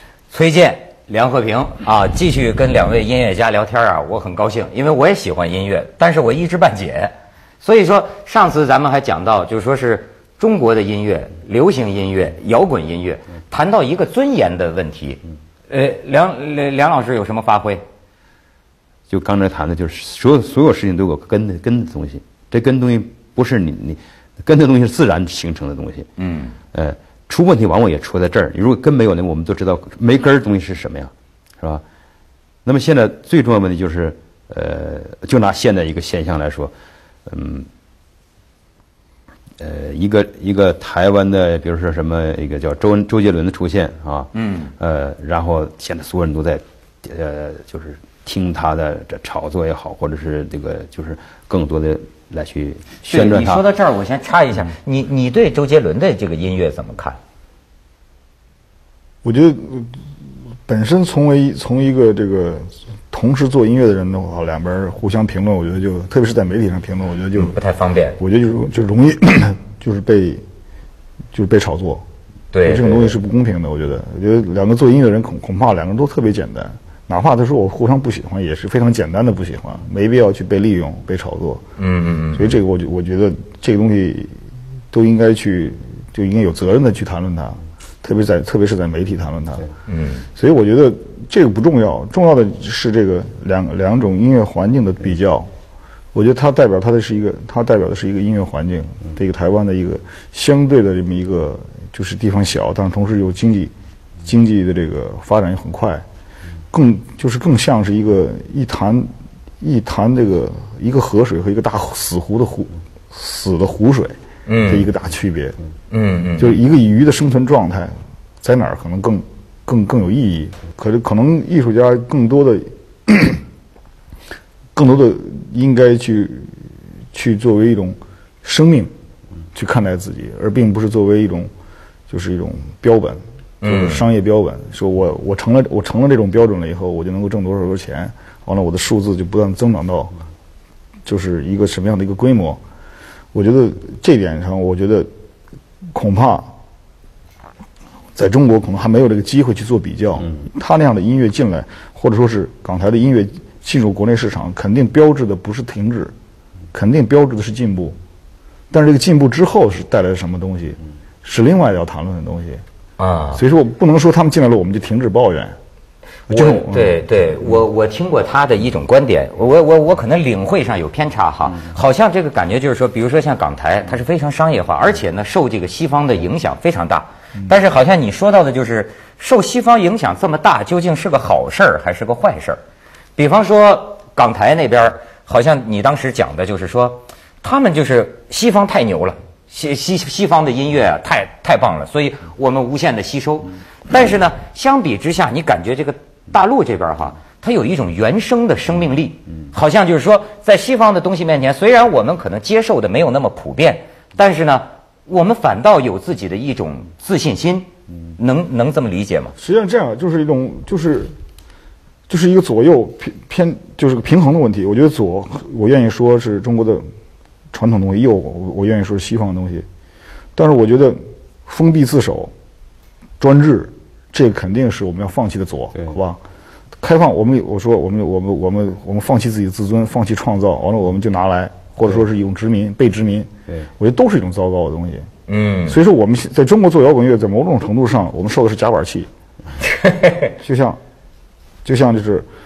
崔健、梁和平啊，继续跟两位音乐家聊天啊，我很高兴，因为我也喜欢音乐，但是我一知半解。所以说，上次咱们还讲到，就是说是中国的音乐、流行音乐、摇滚音乐，谈到一个尊严的问题。呃，梁梁梁老师有什么发挥？就刚才谈的，就是所有所有事情都有根的根的东西，这根东西不是你你根的东西是自然形成的东西。嗯，呃，出问题往往也出在这儿。如果根没有呢，我们都知道没根儿东西是什么呀，是吧？那么现在最重要的问题就是，呃，就拿现在一个现象来说，嗯，呃，一个一个台湾的，比如说什么一个叫周周杰伦的出现啊，嗯，呃，然后现在所有人都在，呃，就是听他的这炒作也好，或者是这个就是更多的来去宣传他。你说到这儿，我先插一下，你你对周杰伦的这个音乐怎么看？我觉得本身从为从一个这个同时做音乐的人的话，两边互相评论，我觉得就特别是在媒体上评论，我觉得就不太方便。我觉得就是就容易 就是被就是被炒作，对这种东西是不公平的。我觉得，我觉得两个做音乐的人恐恐怕两个人都特别简单，哪怕他说我互相不喜欢，也是非常简单的不喜欢，没必要去被利用、被炒作。嗯嗯嗯。所以这个我觉我觉得这个东西都应该去就应该有责任的去谈论它。特别在特别是在媒体谈论它，嗯，所以我觉得这个不重要，重要的是这个两两种音乐环境的比较。我觉得它代表它的是一个，它代表的是一个音乐环境，这个台湾的一个相对的这么一个就是地方小，但是同时又经济经济的这个发展也很快，更就是更像是一个一潭一潭这个一个河水和一个大死湖的湖死的湖水。的一个大区别，嗯嗯，就是一个鱼的生存状态，在哪儿可能更更更有意义？可是可能艺术家更多的更多的应该去去作为一种生命去看待自己，而并不是作为一种就是一种标本，就是商业标本。说我我成了我成了这种标准了以后，我就能够挣多少多少钱，完了我的数字就不断增长到就是一个什么样的一个规模。我觉得这点上，我觉得恐怕在中国可能还没有这个机会去做比较。他那样的音乐进来，或者说是港台的音乐进入国内市场，肯定标志的不是停止，肯定标志的是进步。但是这个进步之后是带来什么东西，是另外要谈论的东西啊。所以说，我不能说他们进来了，我们就停止抱怨。我对对，我我听过他的一种观点，我我我可能领会上有偏差哈，好像这个感觉就是说，比如说像港台，它是非常商业化，而且呢受这个西方的影响非常大。但是好像你说到的就是受西方影响这么大，究竟是个好事儿还是个坏事儿？比方说港台那边，好像你当时讲的就是说，他们就是西方太牛了，西西西方的音乐啊太太棒了，所以我们无限的吸收。但是呢，相比之下，你感觉这个。大陆这边哈，它有一种原生的生命力，好像就是说，在西方的东西面前，虽然我们可能接受的没有那么普遍，但是呢，我们反倒有自己的一种自信心，能能这么理解吗？实际上这样就是一种就是就是一个左右偏偏就是个平衡的问题。我觉得左我愿意说是中国的传统东西，又我我愿意说是西方的东西，但是我觉得封闭自守、专制。这肯定是我们要放弃的左，好吧？开放，我们我说我们我们我们我们放弃自己的自尊，放弃创造，完了我们就拿来，或者说是一种殖民，被殖民。对，我觉得都是一种糟糕的东西。嗯。所以说，我们在中国做摇滚乐，在某种程度上，我们受的是夹板气。就像，就像就是